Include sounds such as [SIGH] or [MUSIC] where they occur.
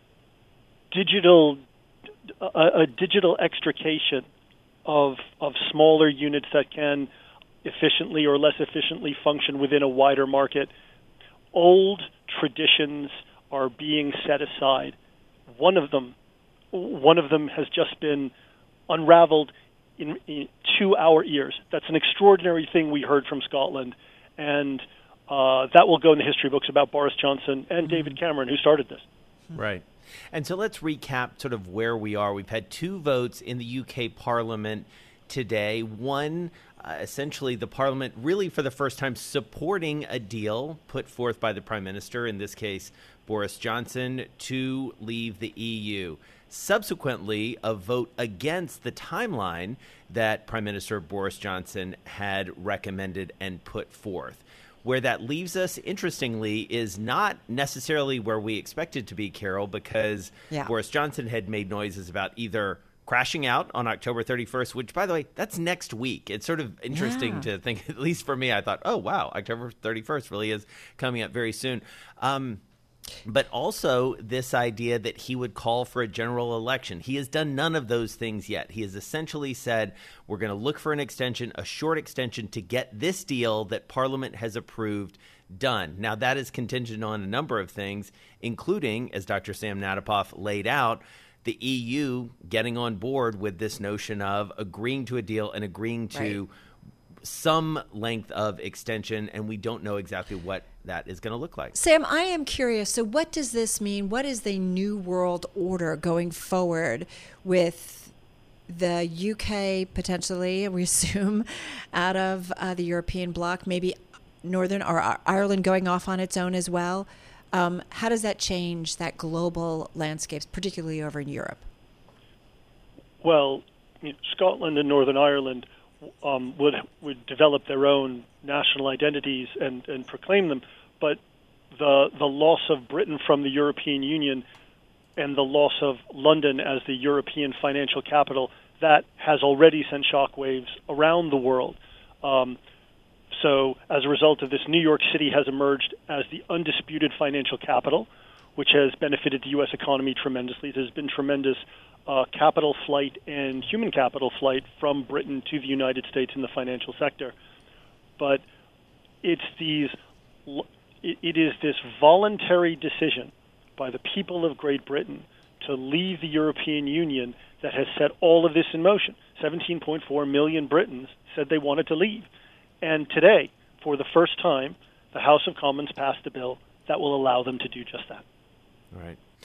digital a, a digital extrication of of smaller units that can efficiently or less efficiently function within a wider market. Old traditions are being set aside. One of them, one of them has just been unraveled in, in to our ears. That's an extraordinary thing we heard from Scotland, and uh, that will go in the history books about Boris Johnson and David Cameron, who started this. Right. And so let's recap sort of where we are. We've had two votes in the UK Parliament today. One, uh, essentially, the Parliament really for the first time supporting a deal put forth by the Prime Minister, in this case, Boris Johnson, to leave the EU. Subsequently, a vote against the timeline that Prime Minister Boris Johnson had recommended and put forth. Where that leaves us, interestingly, is not necessarily where we expected to be, Carol, because Yeah. Boris Johnson had made noises about either crashing out on October 31st, which, by the way, that's next week. It's sort of interesting Yeah. to think, [LAUGHS] at least for me, I thought, oh, wow, October 31st really is coming up very soon. Um, but also this idea that he would call for a general election. He has done none of those things yet. He has essentially said, we're going to look for an extension, a short extension, to get this deal that Parliament has approved done. Now, that is contingent on a number of things, including, as Dr. Sam Natapoff laid out, the EU getting on board with this notion of agreeing to a deal and agreeing to some length of extension, and we don't know exactly what that is going to look like. Sam, I am curious. So, what does this mean? What is the new world order going forward with the UK potentially, we [LAUGHS] assume, out of uh, the European bloc, maybe Northern or Ireland going off on its own as well? Um, how does that change that global landscapes, particularly over in Europe? Well, you know, Scotland and Northern Ireland um, would would develop their own national identities and, and proclaim them, but the the loss of Britain from the European Union and the loss of London as the European financial capital that has already sent shockwaves around the world. Um, so, as a result of this, New York City has emerged as the undisputed financial capital, which has benefited the U.S. economy tremendously. There's been tremendous uh, capital flight and human capital flight from Britain to the United States in the financial sector. But it's these, it, is this voluntary decision by the people of Great Britain to leave the European Union that has set all of this in motion. 17.4 million Britons said they wanted to leave. And today, for the first time, the House of Commons passed a bill that will allow them to do just that. All right.